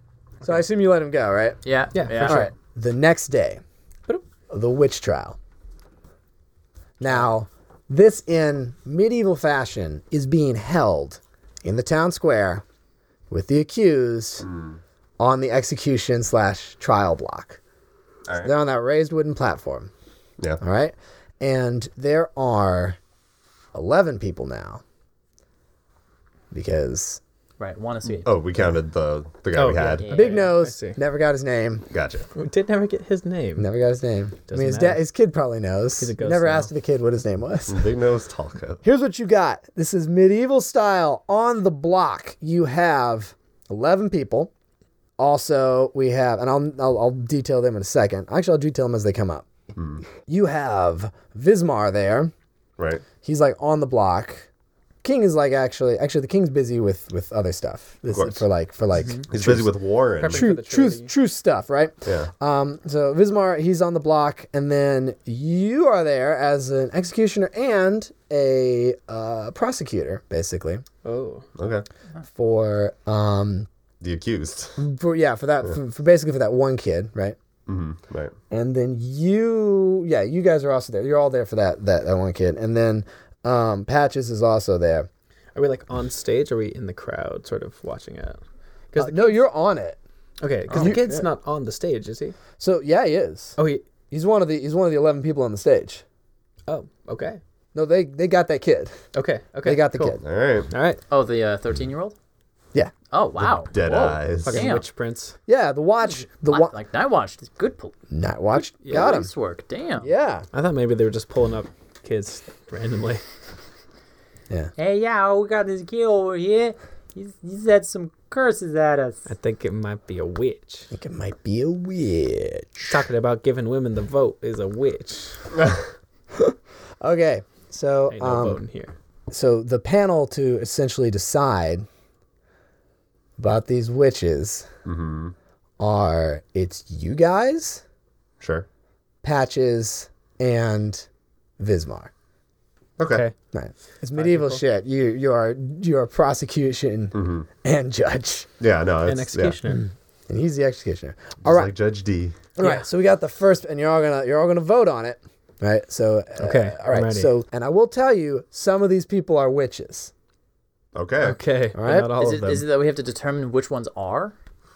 So I assume you let him go, right? yeah, Yeah, for All right. The next day, Boop. the witch trial. Now, this in medieval fashion is being held in the town square with the accused on the execution slash trial block. All right. They're on that raised wooden platform. Yeah. All right. And there are 11 people now because Right, want to see it. Oh, we counted the the guy Oh, we yeah, had. yeah. Big I Nose see. never got his name. Gotcha. we did never get his name. Never got his name. I Doesn't mean, his, matter. dad, his kid probably knows. He's a ghost never now. asked the kid what his name was. Big nose Talka. Here's what you got. This is medieval style on the block. You have 11 people. Also, we have, and I'll, I'll, I'll detail them in a second. Actually, I'll detail them as they come up. Hmm. You have Vismar there. Right. he's like on the block. King is like actually actually the king's busy with with other stuff. This course. for like for like Mm-hmm. He's busy with Warren. Perfect. true For the truth Trinity. truth stuff, right? Yeah. Um so Vismar he's on the block and then you are there as an executioner and a uh, prosecutor basically Oh, Okay. for um The accused. for yeah, for that for, for basically for that one kid, right? Mm-hmm. Right. And then you, yeah, you guys are also there. You're all there for that that, that one kid. And then um, Patches is also there. Uh, are we like on stage? Or are we in the crowd, sort of watching it? Uh, no, you're on it. Okay, because the kid's not on the stage, is he? So yeah, he is. Oh, he. He's one of the he's one of the eleven people on the stage. Oh, okay, No, they they got that kid. okay, okay. They got the cool. kid. All right. All right. Oh, the thirteen-year-old. Yeah, oh wow. Dead Whoa. eyes. Fucking Damn. witch prince. yeah. The watch, the Li- wa- like night watch. It's good. Pol- night watch got him. police work. Damn. Yeah, I thought maybe they were just pulling up kids randomly. yeah. Hey, yeah, we got this kid over here. He's, he's had some curses at us. I think it might be a witch. I think it might be a witch. Talking about giving women the vote is a witch. Okay, so Ain't no um, voting here. so the panel to essentially decide about these witches Mm-hmm. are it's you guys, Sure. Patches, and Vismar. Okay. Okay. Right. It's medieval shit. You you are you are prosecution and judge. Yeah. No. An It's, yeah. executioner. and he's the executioner. All All right, right, like Judge D. all right. So we got the first, and you're all gonna you're all gonna vote on it, right? So uh, Okay, all right. I'm ready. So and I will tell you, some of these people are witches. Okay. Okay. All right. Not all Is of it, them. is it that we have to determine which ones are?